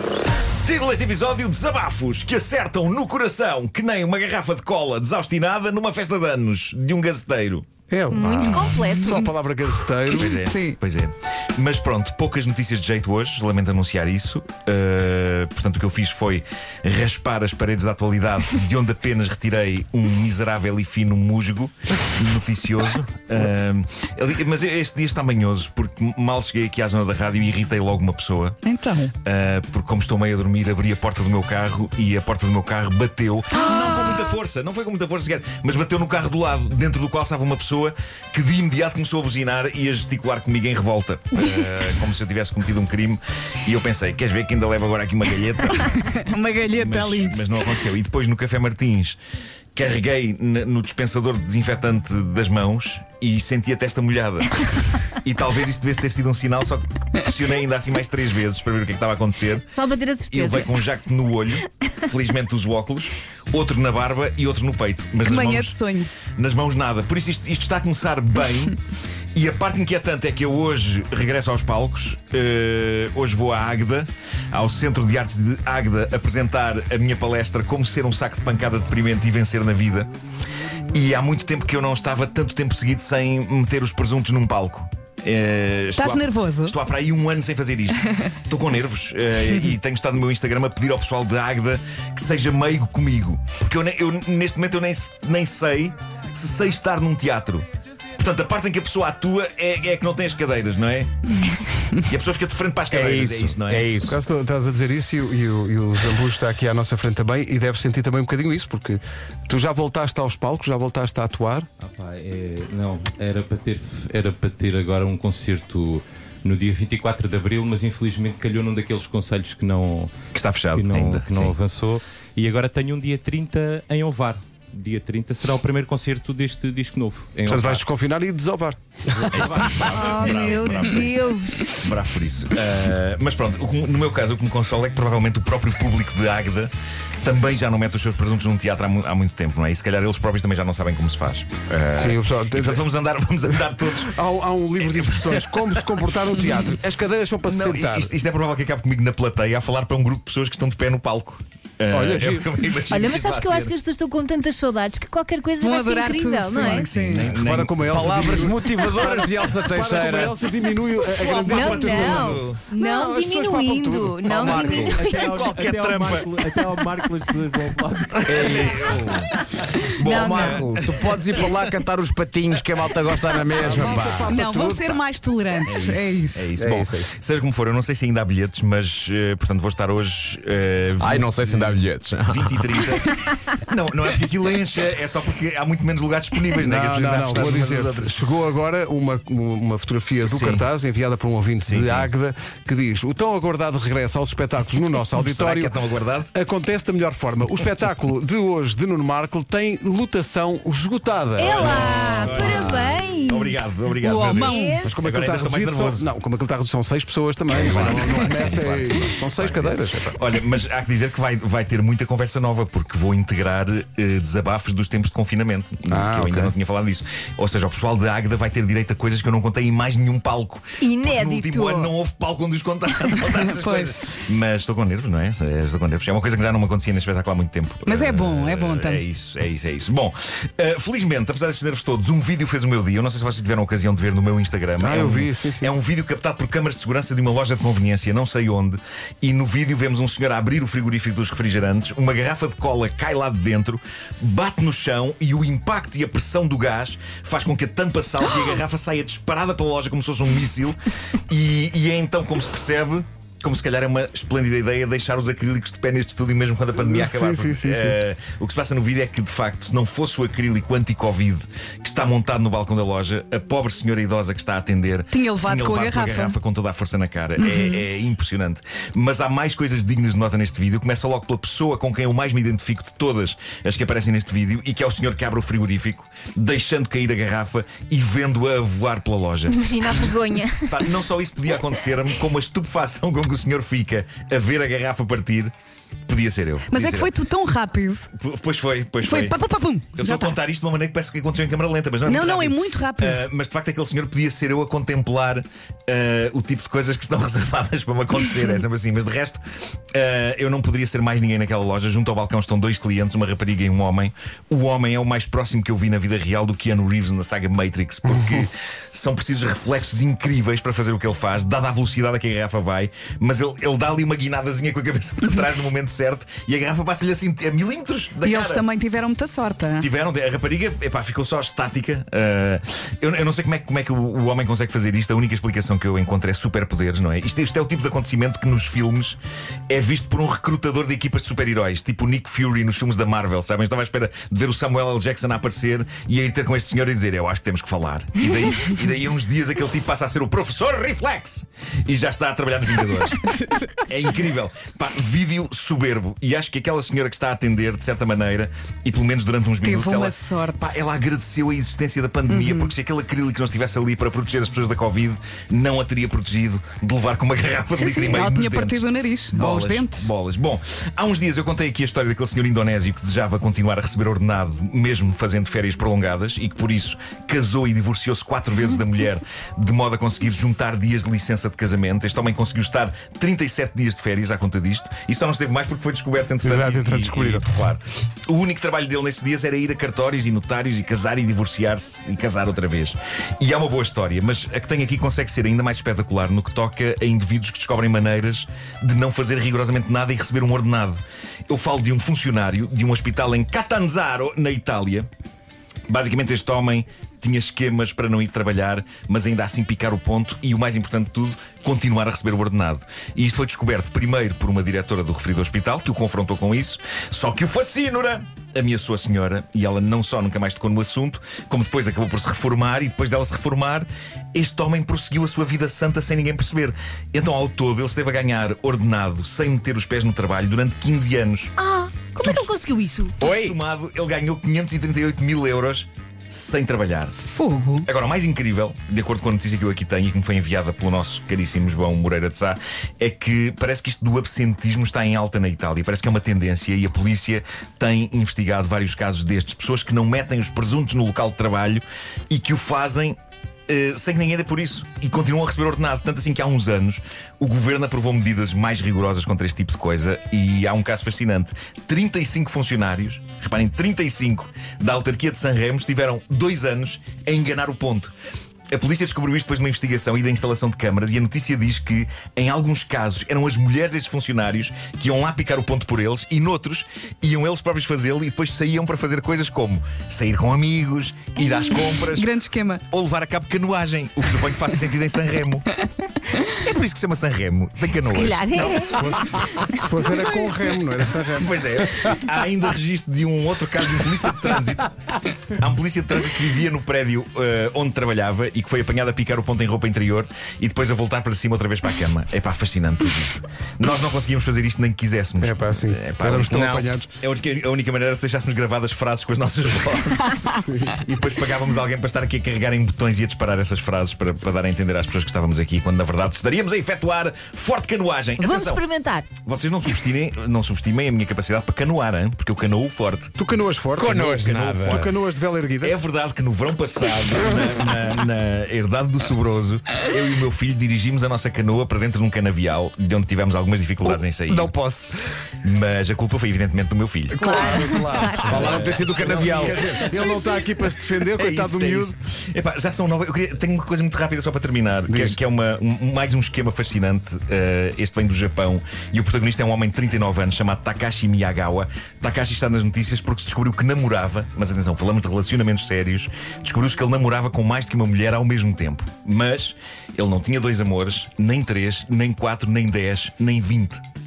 Título deste episódio: Desabafos que acertam no coração, que nem uma garrafa de cola desaustinada numa festa de anos de um gazeteiro. É lá. Ah. Muito completo. Só a palavra gazeteiro. Pois é, Sim. pois é. Mas pronto, poucas notícias de jeito hoje, lamento anunciar isso. Uh, portanto, o que eu fiz foi raspar as paredes da atualidade, de onde apenas retirei um miserável e fino musgo noticioso. Uh, ali- mas este dia está manhoso, porque mal cheguei aqui à zona da rádio e irritei logo uma pessoa. Então. Uh, porque como estou meio a dormir, abri a porta do meu carro e a porta do meu carro bateu. Não com muita força, não foi com muita força sequer, mas bateu no carro do lado, dentro do qual estava uma pessoa que de imediato começou a buzinar e a gesticular comigo em revolta, Uh, como se eu tivesse cometido um crime. E eu pensei, queres ver que ainda levo agora aqui uma galheta? Uma galheta ali. mas, mas não aconteceu. E depois no Café Martins carreguei n- no dispensador de desinfetante das mãos e senti a testa molhada. E talvez isso devesse ter sido um sinal, só que pressionei ainda assim mais três vezes para ver o que é que estava a acontecer. Só para ter a E certeza. levei com um jacto no olho, felizmente uso óculos, outro na barba e outro no peito. Mas Que nas manhã mãos, de sonho. Nas mãos nada. Por isso isto, isto está a começar bem. E a parte inquietante é que eu hoje regresso aos palcos. Eh, hoje vou à Águeda, ao Centro de Artes de Águeda, apresentar a minha palestra Como Ser um Saco de Pancada Deprimente e Vencer na Vida. E há muito tempo que eu não estava tanto tempo seguido sem meter os presuntos num palco. Eh, estou Estás a- nervoso? Estou há para aí um ano sem fazer isto. Estou com nervos eh, e tenho estado no meu Instagram a pedir ao pessoal da Águeda que seja meigo comigo. Porque eu, ne- eu, neste momento eu nem, se- nem sei se sei estar num teatro. Portanto, a parte em que a pessoa atua é, é que não tem as cadeiras, não é? E a pessoa fica de frente para as cadeiras, é isso, não é? Por acaso tu estás a dizer isso e, o- e o, e o Zambu está aqui à nossa frente também e deve sentir também um bocadinho isso, porque tu já voltaste aos palcos, já voltaste a atuar. um Ah pá, é- não, era para, ter, era para ter agora um concerto no dia 24 de Abril, mas infelizmente calhou num daqueles conselhos que não, Que está fechado que não, ainda. que não sim. avançou. E agora tenho um dia 30 em Ovar. Dia 30 será o primeiro concerto deste disco novo. Em Portanto, Ovar. vais desconfinar e desovar. Oh meu bravo, bravo. Deus! Bravo por isso. Ah, mas pronto, o que- no meu caso, o que me consola é que provavelmente o próprio público de Águeda também já não mete os seus presuntos num teatro há, mu- há muito tempo, não é? E se calhar eles próprios também já não sabem como se faz. Ah, Sim, o pessoal- e, portanto, vamos andar, vamos andar todos. Há, há um livro de instruções, como se comportar no teatro. As cadeiras são para se Não, sentar. isto, isto é provável que acabe comigo na plateia a falar para um grupo de pessoas que estão de pé no palco. Ah, Olha, é o giro. que eu imagino Olha, que mas isto sabes vá que eu ser. acho que as pessoas estão com tantas saudades que qualquer coisa Vão vai ser adorar incrível, tudo, não sim. é? Sim, nem- nem- Repara como é a Elsa Palavras diminui, motivadoras de Elsa repara como a Teixeira. Elsa diminui a, a grandeza da Não, tua não, não, Não, as pessoas falam diminuindo, tudo. não Marco. diminuindo. Até ao- Qualquer até ao trampa. Marco- até ao Marco as pessoas vão É Bom, Não, não. Marco, tu podes ir para lá cantar os patinhos que a malta gosta na mesma. Pá. Não, vão ser mais tolerantes. É isso. É isso. Bom, seja como for, eu não sei se ainda há bilhetes, mas eh, portanto vou estar hoje. eh, sei se ainda há bilhetes. 20 e 30. não, não é porque aquilo enche, é só porque há muito menos lugares disponíveis, né? Não, Que as pessoas não, ainda não, apostam vou umas dizer. nas outras. Chegou agora uma, uma fotografia do Sim. cartaz enviada por um ouvinte Sim, de sim. Águeda que diz: O tão aguardado regresso aos espetáculos no nosso Será que auditório é tão aguardado? acontece da melhor forma. O espetáculo de hoje de Nuno Marco tem lotação esgotada. É lá, parabéns! Obrigado, obrigado. O meu Deus. homão. Mas como é que ele Agora está ainda estou mais reduzido? são- nervoso. Não, como é que ele está reduzido? São seis pessoas também. Não, não, não começa claro que sim. aí. São seis cadeiras. Olha, mas há que dizer que vai, vai ter muita conversa nova, porque vou integrar eh, desabafos dos tempos de confinamento, Ah, que eu ok. ainda não tinha falado disso. Ou seja, o pessoal da Águeda vai ter direito a coisas que eu não contei em mais nenhum palco. Porque No Inédito. último ano não houve palco onde os contar, contar essas Pois. coisas. Mas estou com nervos, não é? É, Estou com nervos. É uma coisa que já não me acontecia neste espetáculo há muito tempo. Mas é bom, Eh, é bom também. É isso, é isso, é isso. Bom, eh, felizmente, apesar destes nervos todos, um vídeo fez o meu dia. Eu não sei se vocês tiveram a ocasião de ver no meu Instagram. Ah, é eu um, vi, sim, sim. É um vídeo captado por câmaras de segurança de uma loja de conveniência, não sei onde, e no vídeo vemos um senhor a abrir o frigorífico dos refrigerantes, uma garrafa de cola cai lá de dentro, bate no chão e o impacto e a pressão do gás faz com que a tampa salte e a garrafa saia disparada pela loja como se fosse um míssil, e, e é então como se percebe como se calhar é uma esplêndida ideia deixar os acrílicos de pé neste estúdio mesmo quando a pandemia Sim, acabar. sim, porque, sim, sim. eh, o que se passa no vídeo é que, de facto, se não fosse o acrílico anti-Covid que está montado no balcão da loja, a pobre senhora idosa que está a atender Tinha levado com a garrafa. Uhum. com toda a força na cara. É, é impressionante. Mas há mais coisas dignas de nota neste vídeo. Começa logo pela pessoa com quem eu mais me identifico de todas as que aparecem neste vídeo e que é o senhor que abre o frigorífico, deixando cair a garrafa e vendo-a a voar pela loja. Imagina a vergonha. Pá, não só isso podia acontecer-me, como a estupefação com que o senhor fica a ver a garrafa partir, podia ser eu. Mas Podia é que ser foi eu. tu tão rápido. P- Pois foi, pois Foi foi. pá, pá, pá, pum. Eu estou Já a tá. contar isto de uma maneira que parece que aconteceu em câmara lenta, mas não é Não, muito não, é rápido. muito rápido. Ah, mas de facto, aquele senhor podia ser eu a contemplar ah, o tipo de coisas que estão reservadas para me acontecer. É sempre assim. Mas de resto, ah, eu não poderia ser mais ninguém naquela loja. Junto ao balcão estão dois clientes, uma rapariga e um homem. O homem é o mais próximo que eu vi na vida real do Keanu Reeves na saga Matrix, porque são precisos reflexos incríveis para fazer o que ele faz, dada a velocidade a que a garrafa vai. Mas ele, ele dá ali uma guinadazinha com a cabeça para trás no momento certo e a garrafa passa-lhe assim a milímetros da cara. e Tipo, eles também tiveram muita sorte. hein? Tiveram, a rapariga epá, ficou só estática. Ah, eu, eu não sei como é, que- como é que o, o homem consegue fazer isto. A única explicação que eu encontro é superpoderes, não é? Isto, é- isto é o tipo de acontecimento que nos filmes é visto por um recrutador de equipas de super-heróis, tipo o Nick Fury nos filmes da Marvel, sabem? Eu Estava à espera de ver o Samuel L. Jackson a aparecer e a ir ter com este senhor e dizer: Eu acho que temos que falar. E daí, e daí a uns dias aquele tipo passa a ser o professor Reflex e já está a trabalhar nos Vingadores. É incrível. Pá, vídeo soberbo. E acho que aquela senhora que está a atender, de certa maneira, e pelo menos durante uns Teve minutos, uma ela, sorte. Uhum. pá, ela agradeceu a existência da pandemia, porque se aquele acrílico não estivesse ali para proteger as pessoas da Covid, não a teria protegido de levar com uma garrafa de litro e meio Ela nos tinha dentes. partido o nariz. Ou os Bolas, dentes. Bolas. Bom, há uns dias eu contei aqui a história daquele senhor indonésio que desejava continuar a receber ordenado, mesmo fazendo férias prolongadas, e que por isso casou e divorciou-se quatro vezes da mulher, de modo a conseguir juntar dias de licença de casamento. Este homem conseguiu estar 37 dias de férias à conta disto, e só não esteve mais porque foi descoberto entre Exato, entretanto descobriram. Claro. O único trabalho dele nesses dias era ir a cartórios e notários e casar e divorciar-se e casar outra vez. E é uma boa história, mas a que tem aqui consegue ser ainda mais espetacular no que toca a indivíduos que descobrem maneiras de não fazer rigorosamente nada e receber um ordenado. Eu falo de um funcionário de um hospital em Catanzaro, na Itália. Basicamente, este homem tinha esquemas para não ir trabalhar, mas ainda assim picar o ponto e, o mais importante de tudo, continuar a receber o ordenado. E isto foi descoberto primeiro por uma diretora do referido hospital, que o confrontou com isso, só que o facínora ameaçou a senhora e ela não só nunca mais tocou no assunto, como depois acabou por se reformar e depois dela se reformar, este homem prosseguiu a sua vida santa sem ninguém perceber. Então, ao todo, ele esteve a ganhar ordenado sem meter os pés no trabalho durante 15 anos. Ah, como é que ele conseguiu isso? Tudo somado, ele ganhou 538 mil euros sem trabalhar. Fogo. Agora, o mais incrível, de acordo com a notícia que eu aqui tenho e que me foi enviada pelo nosso caríssimo João Moreira de Sá, é que parece que isto do absentismo está em alta na Itália. Parece que é uma tendência e a polícia tem investigado vários casos destes. Pessoas que não metem os presuntos no local de trabalho e que o fazem. eh, sem que ninguém dê por isso e continuam a receber ordenado. Tanto assim que há uns anos o governo aprovou medidas mais rigorosas contra este tipo de coisa e há um caso fascinante. 35 funcionários, reparem, 35 da autarquia de San Remos tiveram dois anos a enganar o ponto. A polícia descobriu isto depois de uma investigação e da instalação de câmaras, e a notícia diz que, em alguns casos, eram as mulheres destes funcionários que iam lá picar o ponto por eles, e noutros, iam eles próprios fazê-lo e depois saíam para fazer coisas como sair com amigos, ir às compras, Grande esquema. ou levar a cabo canoagem, o que suponho que faça sentido em San Remo. É por isso que se chama San Remo, da canoas. Calhar é. Se fosse era com o remo, não era sem remo. Pois é, há ainda registro de um outro caso de um polícia de trânsito. Há um polícia de trânsito que vivia no prédio eh, onde trabalhava e que foi apanhado a picar o ponto em roupa interior e depois a voltar para cima outra vez para a cama. É pá, fascinante tudo isto. Nós não conseguíamos fazer isto nem que quiséssemos. É pá, sim. É pá, Éramos tão não. apanhados. A única, a única maneira era se deixássemos gravadas frases com as nossas vozes e depois pagávamos alguém para estar aqui a carregar em botões e a disparar essas frases para, para dar a entender às pessoas que estávamos aqui, quando na verdade estaríamos a efetuar forte canoagem. Vamos Atenção. experimentar. Vocês não subestimem, não subestimem a minha capacidade para canoar, hein? porque eu canoo forte. Tu canoas forte. Canoas Canoa- nada. Tu canoas de vela erguida. É verdade que no verão passado, na, na- na herdade do Sobroso, eu e o meu filho dirigimos a nossa canoa para dentro de um canavial, de onde tivemos algumas dificuldades em sair. Oh, Não posso. Mas a culpa foi evidentemente do meu filho. Claro, claro. Falaram de ter sido o canavial. Quer dizer, ele não está aqui para se defender, coitado do é miúdo. isso. Epá, já são nove. Eu queria- tenho uma coisa muito rápida só para terminar, que é, que é uma, um- mais um esquema fascinante. Eh, este vem do Japão e o protagonista é um homem de 39 anos chamado Takashi Miyagawa. Takashi está nas notícias porque se descobriu que namorava, mas atenção, falamos de relacionamentos sérios. Descobriu-se que ele namorava com mais do que uma mulher. mulher ao mesmo tempo. Mas ele não tinha dois amores, nem três, nem quatro, nem dez, nem vinte.